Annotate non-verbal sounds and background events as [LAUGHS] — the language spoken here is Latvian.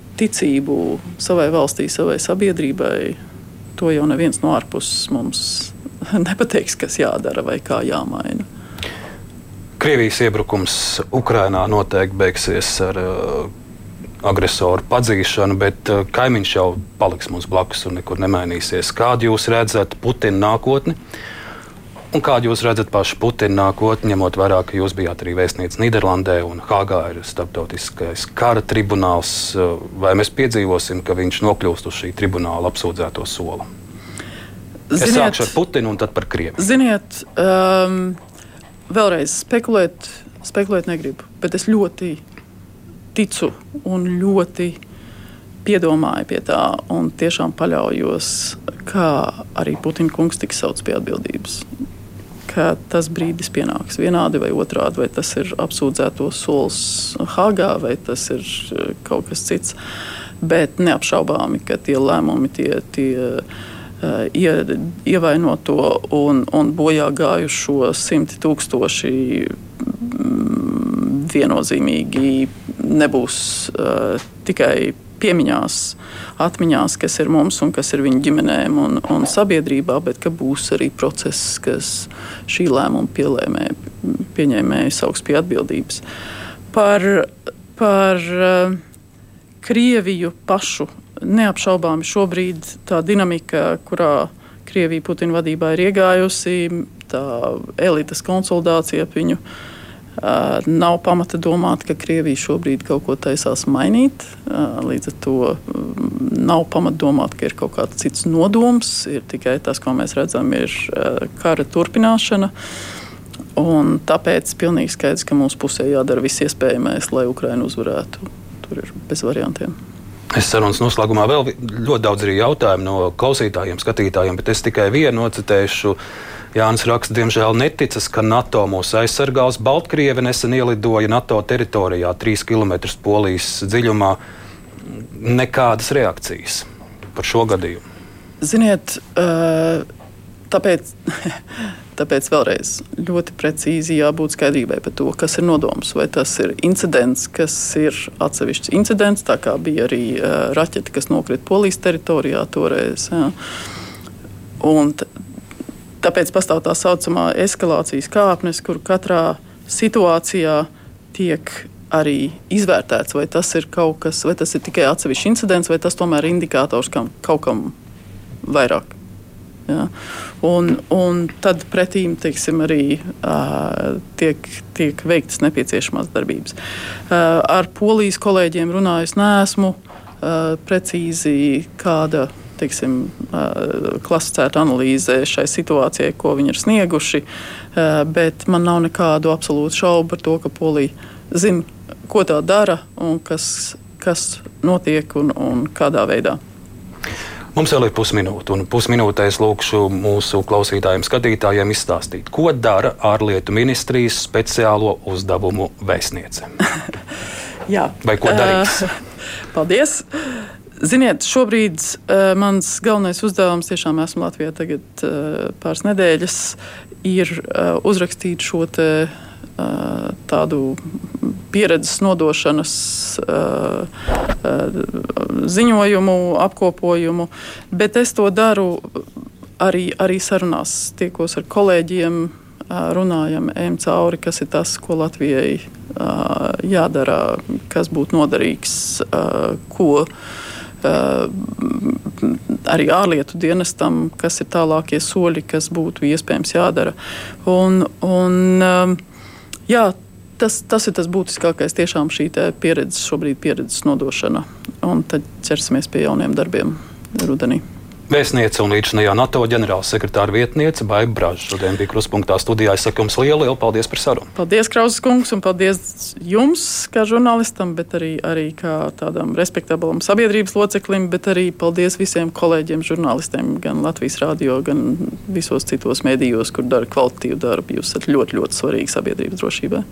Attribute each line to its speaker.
Speaker 1: ticību savai valstī, savai sabiedrībai, to jau neviens no ārpuses mums [LAUGHS] nepateiks, kas jādara vai kā jāmaina.
Speaker 2: Krievijas iebrukums Ukrajinā noteikti beigsies ar uh, agresoru padzīšanu, bet uh, kaimiņš jau paliks mums blakus un nekur nemainīsies. Kādu jūs redzat Putina nākotni? Un kādu jūs redzat pašu Putina nākotni, ņemot vērā, ka jūs bijāt arī vēstnieks Nīderlandē un Hāgā ir starptautiskais kara tribunāls? Uh, vai mēs piedzīvosim, ka viņš nokļūst uz šī tribunāla apsūdzēto soli? Ziniet, es sākšu ar Putinu un tad par Krieviju.
Speaker 1: Ziniet, um, vēlreiz spekulēt, spekulēt negribu, bet es ļoti ticu un ļoti piedomāju pie tā un tiešām paļaujos, kā arī Putina kungs tiks sauc pie atbildības. Ka tas brīdis pienāks vienādi vai otrādi, vai tas ir apsūdzēto solis Hāgā vai tas ir eh, kaut kas cits. Bet neapšaubāmi, ka tie lēmumi, tie, tie uh, ie, ievainoto un, un bojā gājušo simti tūkstoši viennozīmīgi nebūs uh, tikai piemiņās, atmiņās, kas ir mums un kas ir viņu ģimenēm un, un sabiedrībā, bet ka būs arī process, kas šī lēmuma pielēmē, pieņēmēji sauks pie atbildības. Par, par uh, Krieviju pašu neapšaubāmi šobrīd tā dinamika, kurā Krievija Putina vadībā ir iegājusi, tā elites konsolidācija ap viņu uh, Nav pamata domāt, ka Krievija šobrīd kaut ko taisās mainīt. Līdz ar to nav pamata domāt, ka ir kaut kāds cits nodoms. Ir tikai tas, ko mēs redzam, ir kara turpināšana. Un tāpēc ir pilnīgi skaidrs, ka mūsu pusē jādara viss iespējamais, lai Ukraina uzvarētu. Tur ir bez variantiem.
Speaker 2: Es sarunas noslēgumā vēl ļoti daudz jautājumu no klausītājiem, skatītājiem, bet es tikai vienu nocitēšu. Jānis raksta, diemžēl neticas, ka NATO mūs aizsargās. Baltkrievi nesen ielidoja NATO teritorijā 3 km polijas dziļumā. Nekādas reakcijas par šo gadījumu.
Speaker 1: Ziniet, tāpēc [LAUGHS] Tāpēc vēlreiz ļoti precīzi jābūt skaidrībai par to, kas ir nodoms. Vai tas ir incidents, kas ir atsevišķs incidents, tā kā bija arī uh, raķete, kas nokrita Polijas teritorijā toreiz. Ja. Un tāpēc pastāv tā saucamā eskalācijas kāpnes, kur katrā situācijā tiek arī izvērtēts, vai tas ir kaut kas, vai tas ir tikai atsevišķs incidents, vai tas tomēr ir indikators kam, kaut kam vairāk. Ja? Un, un tad pretīm teiksim, arī uh, tiek, tiek veiktas nepieciešamās darbības. Uh, ar polijas kolēģiem runājot, neesmu uh, precīzi kāda teiksim, klasificēta analīze šai situācijai, ko viņi ir snieguši. Bet man nav nekādu absolūtu šaubu par to, ka Polija zina, ko tā dara un kas, kas notiek un, un kādā veidā.
Speaker 2: Mums vēl ir pusminūte, un pusminūtē es lūkšu mūsu klausītājiem, skatītājiem izstāstīt, ko dara ārlietu ministrijas speciālo uzdevumu vēstniece. [LAUGHS]
Speaker 1: Jā,
Speaker 2: vai ko darīs? [LAUGHS]
Speaker 1: Paldies! Ziniet, šobrīd uh, mans galvenais uzdevums, tiešām esmu Latvijā tagad uh, pāris nedēļas, ir uh, uzrakstīt šo te, uh, tādu pieredzes nodošanas uh, uh, ziņojumu, apkopojumu, bet es to daru arī, arī sarunās, tiekos ar kolēģiem. Uh, runājam, ejam cauri, kas ir tas, ko Latvijai uh, jādara, kas būtu noderīgs, uh, ko uh, arī ārlietu dienestam, kas ir tālākie soļi, kas būtu iespējams jādara. Un, un, jā, tas, tas ir tas būtiskākais, tiešām šī pieredze, šobrīd pieredzes nodošana. Un tad ķersimies pie jauniem darbiem rudenī.
Speaker 2: Vēstniece un līdzinājā NATO ģenerālsekretāra vietniece Baiba Brāža. Šodien bija kruspunktā studijā. Es saku jums lielu, lielu paldies par sarunu.
Speaker 1: Paldies, Krausas kungs, un paldies jums, kā žurnālistam, bet arī, arī kā tādam respektablam sabiedrības loceklim, bet arī paldies visiem kolēģiem, žurnālistiem, gan Latvijas radio, gan visos citos mēdījos, kur dara kvalitatīvu darbu. Jūs esat ļoti, ļoti svarīgi sabiedrības drošībai.